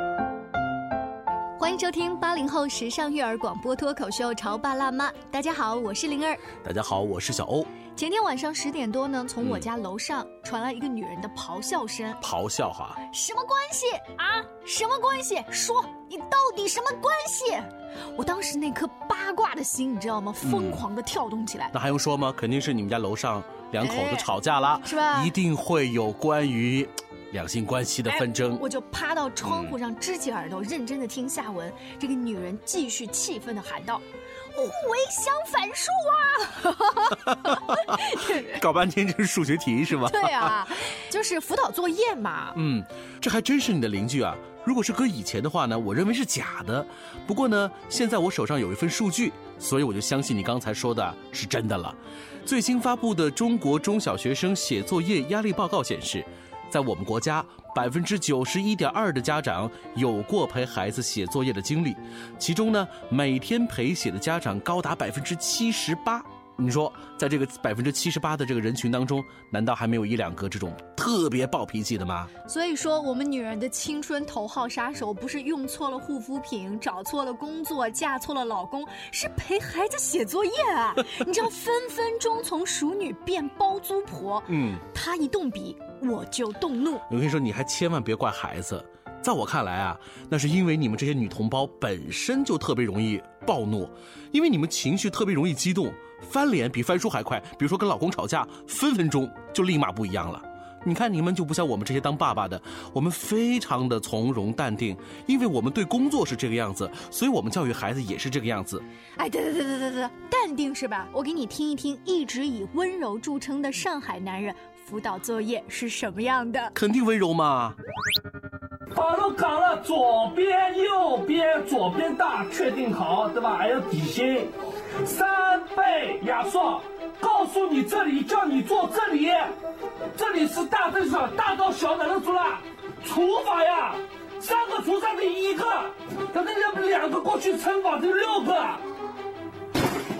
欢迎收听八零后时尚育儿广播脱口秀《潮爸辣妈》。大家好，我是灵儿。大家好，我是小欧。前天晚上十点多呢，从我家楼上传来一个女人的咆哮声。咆哮哈？什么关系啊？什么关系？说你到底什么关系？我当时那颗八卦的心，你知道吗？疯狂的跳动起来。那还用说吗？肯定是你们家楼上两口子吵架了，是吧？一定会有关于两性关系的纷争。我就趴到窗户上，支起耳朵，认真的听下文。这个女人继续气愤的喊道。互为相反数啊！搞半天这是数学题是吗？对啊，就是辅导作业嘛。嗯，这还真是你的邻居啊。如果是搁以前的话呢，我认为是假的。不过呢，现在我手上有一份数据，所以我就相信你刚才说的是真的了。最新发布的中国中小学生写作业压力报告显示。在我们国家，百分之九十一点二的家长有过陪孩子写作业的经历，其中呢，每天陪写的家长高达百分之七十八。你说，在这个百分之七十八的这个人群当中，难道还没有一两个这种特别暴脾气的吗？所以说，我们女人的青春头号杀手，不是用错了护肤品，找错了工作，嫁错了老公，是陪孩子写作业啊！你知道，分分钟从熟女变包租婆。嗯，她一动笔。我就动怒。我跟你说，你还千万别怪孩子。在我看来啊，那是因为你们这些女同胞本身就特别容易暴怒，因为你们情绪特别容易激动，翻脸比翻书还快。比如说跟老公吵架，分分钟就立马不一样了。你看你们就不像我们这些当爸爸的，我们非常的从容淡定，因为我们对工作是这个样子，所以我们教育孩子也是这个样子。哎，对对对对对对，淡定是吧？我给你听一听，一直以温柔著称的上海男人。辅导作业是什么样的？肯定温柔嘛。把都搞了，左边、右边，左边大，确定好，对吧？还有底薪，三倍压缩。告诉你这里，叫你坐这里，这里是大正上，大到小哪能做啦？除法呀，三个除三等于一个，咱这两两个过去乘法就六个。